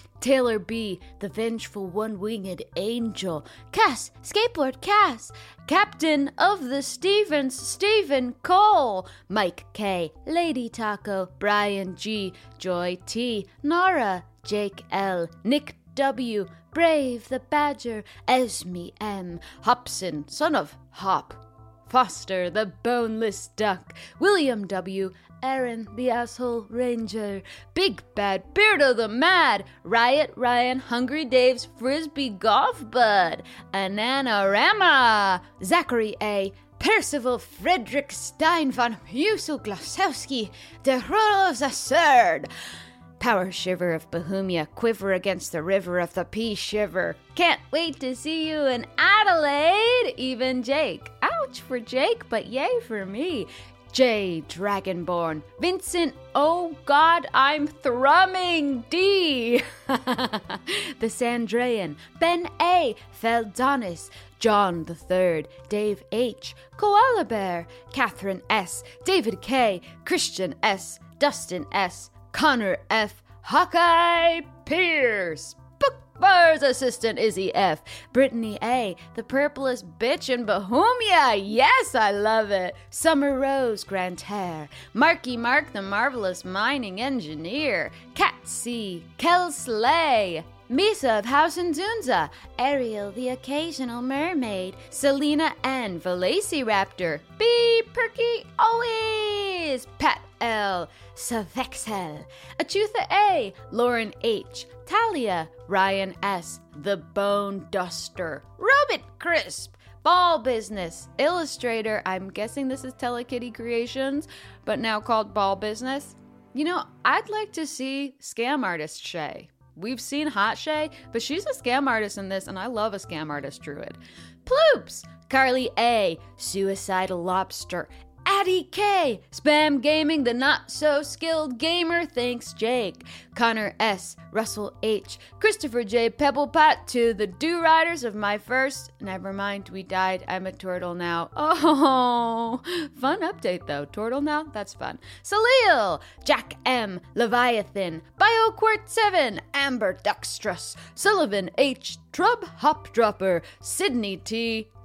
Taylor B, the vengeful one winged angel. Cass, skateboard Cass, captain of the Stevens, Stephen Cole. Mike K, Lady Taco, Brian G, Joy T, Nara, Jake L, Nick W, Brave the Badger, Esme M, Hobson, son of Hop. Foster, the boneless duck, William W., Aaron, the asshole ranger, Big Bad, Beardo the mad, Riot Ryan, Hungry Dave's frisbee golf bud, Ananarama, Zachary A., Percival Frederick Stein von Husel Glasowski, The Roll of the Third. Power Shiver of Bohemia, quiver against the river of the pea shiver. Can't wait to see you in Adelaide, even Jake. Ouch for Jake, but yay for me. J Dragonborn, Vincent, oh god, I'm thrumming D. the Sandrian, Ben A, Feldonis, John the Third, Dave H, Koala Bear, Catherine S, David K, Christian S, Dustin S, Connor F, Hawkeye Pierce, Bookbar's assistant Izzy F, Brittany A, the purplest bitch in Bohemia. Yes, I love it. Summer Rose Grantaire, Marky Mark, the marvelous mining engineer, Cat C, Kel Slay. Misa of House and Zunza, Ariel the Occasional Mermaid, Selena N, Velociraptor, B, Perky Always, Pat L, Savexel, Achutha A, Lauren H, Talia, Ryan S, The Bone Duster, Robert Crisp, Ball Business, Illustrator, I'm guessing this is Telekitty Creations, but now called Ball Business. You know, I'd like to see scam artist Shay. We've seen Hot Shay, but she's a scam artist in this, and I love a scam artist druid. Ploops! Carly A, Suicidal Lobster, Addie K, Spam Gaming, the not so skilled gamer, thanks Jake, Connor S, Russell H, Christopher J, Pebblepot to the Do Riders of my first. Never mind, we died. I'm a turtle now. Oh, fun update though. Turtle now, that's fun. Salil, Jack M, Leviathan, BioQuart Seven, Amber Duxtrus, Sullivan H, Trub Hop Dropper, Sydney T,